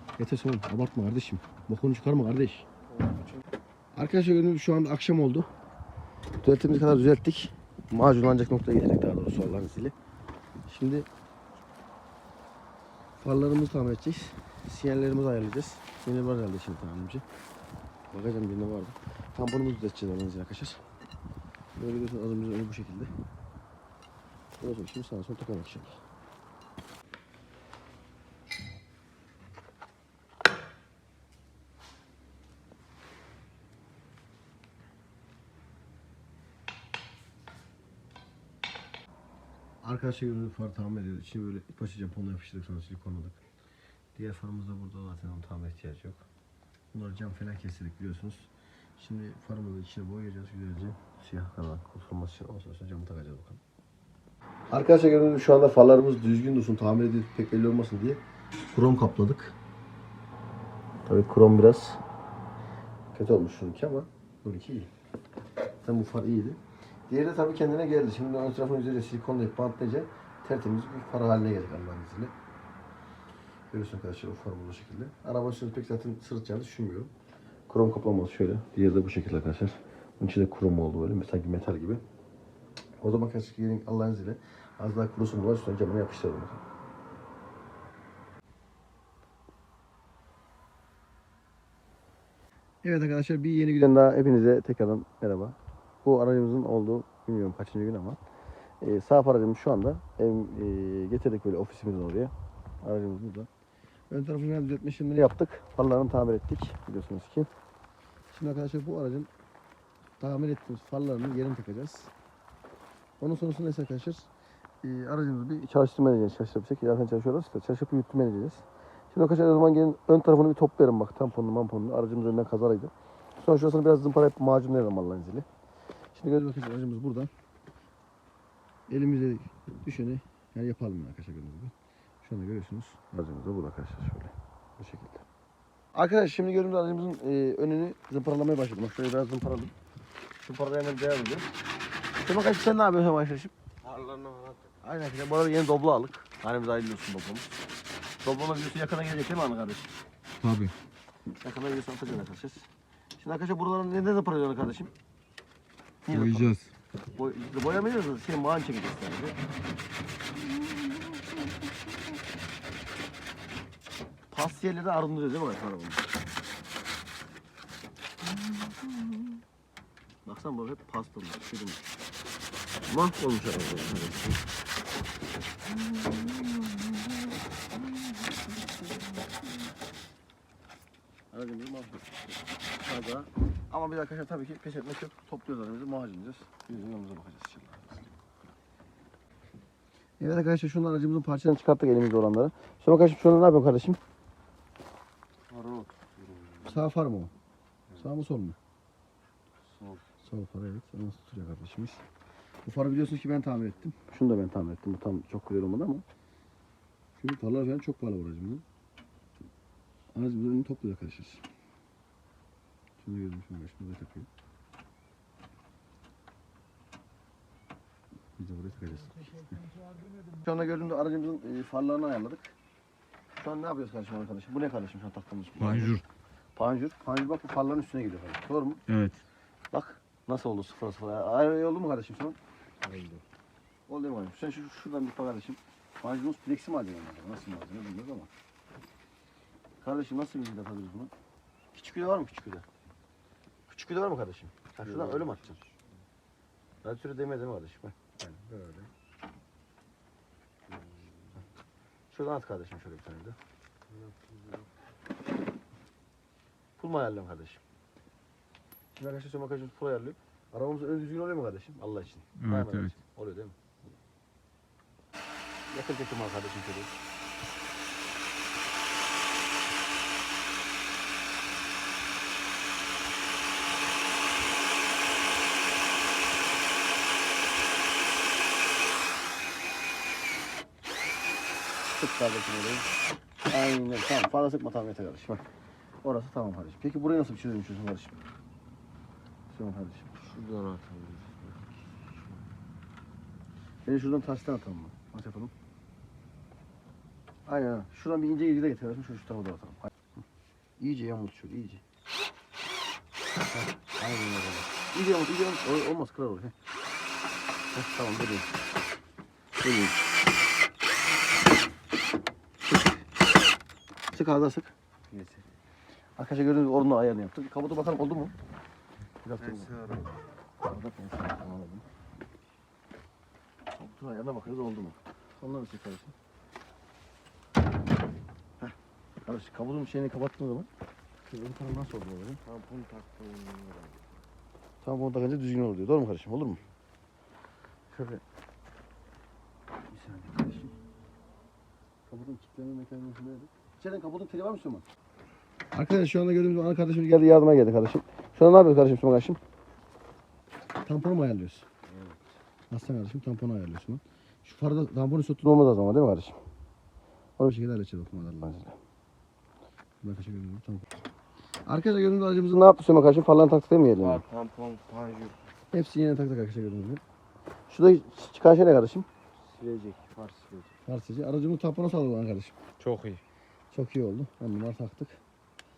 Yeter sonra abartma kardeşim. Bokunu çıkarma kardeş. Arkadaşlar gördüğünüz şu anda akşam oldu. Düzelttiğimiz kadar düzelttik. Macunlanacak noktaya getirdik daha doğrusu Allah'ın izniyle. Şimdi farlarımızı tamir edeceğiz. Sinyallerimizi ayarlayacağız. Sinyal var herhalde şimdi tamirci. Bakacağım birine vardı. Tamponumuzu düzelteceğiz Allah'ın izniyle arkadaşlar. Böyle görüyorsunuz azımızın önü bu şekilde. Sonra şimdi sağa sola takarak inşallah. Arkadaşlar gördüğünüz farı tamir ediyoruz. İçine böyle ip açı japonla yapıştırdık sonra silikonladık. Diğer farımız da burada zaten onun tamir ihtiyacı yok. Bunları cam falan kestirdik biliyorsunuz. Şimdi farımızı içine boyayacağız güzelce. Siyah kalan kurtulması için ondan camı takacağız bakalım. Arkadaşlar gördüğünüz şu anda farlarımız düzgün dursun, tamir edilip pek belli olmasın diye krom kapladık. Tabii krom biraz kötü olmuş şununki ama bununki iyi. Zaten bu far iyiydi. Diğeri de tabii kendine geldi. Şimdi ön tarafını güzelce silikonlayıp bantlayınca tertemiz bir far haline geldik Allah'ın izniyle. Görüyorsun arkadaşlar o far bu şekilde. Araba üstünde pek zaten sırıtacağını düşünmüyorum. Krom kaplaması şöyle. Diğeri de bu şekilde arkadaşlar. Bunun içinde krom oldu böyle sanki metal gibi. O zaman arkadaşlar gelin Allah'ın izniyle az daha kurusun var üstüne camına yapıştıralım. Evet arkadaşlar bir yeni günden daha hepinize tekrardan merhaba. Bu aracımızın olduğu bilmiyorum kaçıncı gün ama e, sağ aracımız şu anda ev, e, getirdik böyle ofisimizin oraya. Aracımız burada. Ön tarafını düzeltme işlemleri yaptık. Farlarını tamir ettik biliyorsunuz ki. Şimdi arkadaşlar bu aracın tamir ettiğimiz farlarının yerini takacağız. Onun sonrasında ise arkadaşlar e, aracımızı bir çalıştırma edeceğiz. Çalıştıracak. Zaten çalışıyoruz. Çalışıp yürütme edeceğiz. Şimdi arkadaşlar o zaman gelin ön tarafını bir toplayalım bak tamponunu mamponunu. Aracımız önden kazalıydı. Sonra şurasını biraz zımparayıp macunlayalım Allah'ın izniyle. Şimdi gördüğünüz arkadaşlar aracımız burada. Elimize düşeni yani yapalım arkadaşlar gördüğünüz gibi. Şu anda görüyorsunuz. Aracımız da burada arkadaşlar şöyle. Bu şekilde. Arkadaşlar şimdi gördüğünüz aracımızın e, önünü zımparalamaya başladım. Şöyle biraz zımparadım. Zımparalamaya hemen devam ediyorum. Şimdi arkadaşlar sen ne yapıyorsun arkadaşlar? Harlarını var. Aynen arkadaşlar. Bu arada yeni doblo aldık. Hanemize hayırlı olsun doblamız. Doblama videosu yakına gelecek değil mi Anna kardeşim? Tabii. Yakına videosu atacağız arkadaşlar. Şimdi arkadaşlar buraları neden zımparayacaksın kardeşim? Niye Boyayacağız. Boy, boyamayacağız da şey mağan çekeceğiz sadece. Pas yerleri arındırıyor değil mi arkadaşlar bunu? Baksana bu hep pasta olmuş. Şey. Mahvolmuş araba. Aracımızı mahvolmuş. Kaza. Ama bir arkadaşlar tabii ki pes etmek yok. Topluyoruz aracımızı, muhacireceğiz. De yolumuza bakacağız inşallah. Evet arkadaşlar şunun aracımızın parçalarını çıkarttık elimizde olanları. Sonra arkadaşım şunu ne yapıyorsun kardeşim? Harun. Sağ far mı o? Sağ mı sol mu? Sol. Sol far evet. Nasıl tutuyor kardeşimiz? Bu farı biliyorsunuz ki ben tamir ettim. Şunu da ben tamir ettim. Bu tam çok güzel olmadı ama. Çünkü farlar falan çok pahalı bu aracımızın. Aracımızın önünü topluyor arkadaşlar. Şunu gözüm şunu şunu da takayım. Biz de buraya takacağız. Şu anda gördüğümde aracımızın e, farlarını ayarladık. Şu an ne yapıyoruz kardeşim arkadaşım? Bu ne kardeşim şu an taktığımız? Panjur. Panjur. Panjur bak bu farların üstüne geliyor kardeşim. Doğru mu? Evet. Bak nasıl oldu sıfır sıfır. Ayrı oldu mu kardeşim şu an? Oldu. Oldu kardeşim? Sen şu, şuradan bir kardeşim. Panjurumuz plexi malzeme? Nasıl malzeme bilmiyoruz ama. Kardeşim nasıl bir atabiliriz bunu? Küçük vida var mı küçük vida? Küçük vida var mı kardeşim? Ha şuradan öyle mi atacaksın? Radyatörü değmedi mi kardeşim? Yani böyle. Şuradan at kardeşim şöyle bir tane de. Pul mu ayarlıyorum kardeşim? Şimdi arkadaşlar söyleme arkadaşım pul ayarlıyor. Arabamız ön düzgün oluyor mu kardeşim? Allah için. Evet, Daima evet. Oluyor değil mi? Yakın çekim al kardeşim şöyle. Sık kardeşim orayı. Aynen tamam fazla sıkma tamam yeter kardeşim. Bak. Orası tamam kardeşim. Peki burayı nasıl bir çözüm çözüm kardeşim? Tamam kardeşim. Şuradan atabiliriz. Beni şuradan tersten atalım mı? Nasıl yapalım? Aynen ha. Şuradan bir ince ilgide getir kardeşim. Şöyle şu tarafa da atalım. Hı. İyice yamult şöyle iyice. Aynen öyle. İyice yamult iyice yamult. Ol- Olmaz kırar olur. Heh. Heh, tamam böyle. Böyle. Sık. Sık ağzına sık. Yeter. Arkadaşlar gördüğünüz gibi ayarını yaptık. Kabutu bakalım oldu mu? Bir dakika. Neyse ara. Orada neyse, anladım. Kabutun ayarına bakıyoruz oldu mu? Onları çek kardeşim. Heh. Kardeşim kabutun şeyini kapattığın zaman şu ön tarafı nasıl oldu böyle? Tampon taktım. Bunu takınca düzgün olur diyor. Doğru mu kardeşim? Olur mu? Şöyle. Bir saniye kardeşim. Kabutun kilitleme mekanizması nerede? İçeriden kabutun teli var mı Süleyman? Arkadaşlar şu anda gördüğümüz ana kardeşimiz geldi yardıma geldi kardeşim. Şu an ne yapıyoruz kardeşim Süleyman kardeşim? Tamponu mu ayarlıyoruz? Evet. Aslan kardeşim tamponu ayarlıyorsun lan. Şu farda tamponu üstü olmaz o zaman değil mi kardeşim? Onu bir şekilde halledeceğiz okumada Allah'ın izniyle. Arkadaşlar gördüğünüz gibi tampon. Arkadaşlar gördüğünüz aracımızı ne yaptı Süleyman kardeşim? Farlarını taktık değil mi yerine? Var tampon, panjur, Hepsi yine taktık arkadaşlar gördüğünüz gibi. Şurada çıkan şey ne kardeşim? silecek, far silecek. Farsıcı. Aracımız tamponu sağladı lan kardeşim. Çok iyi. Çok iyi oldu. On numara taktık.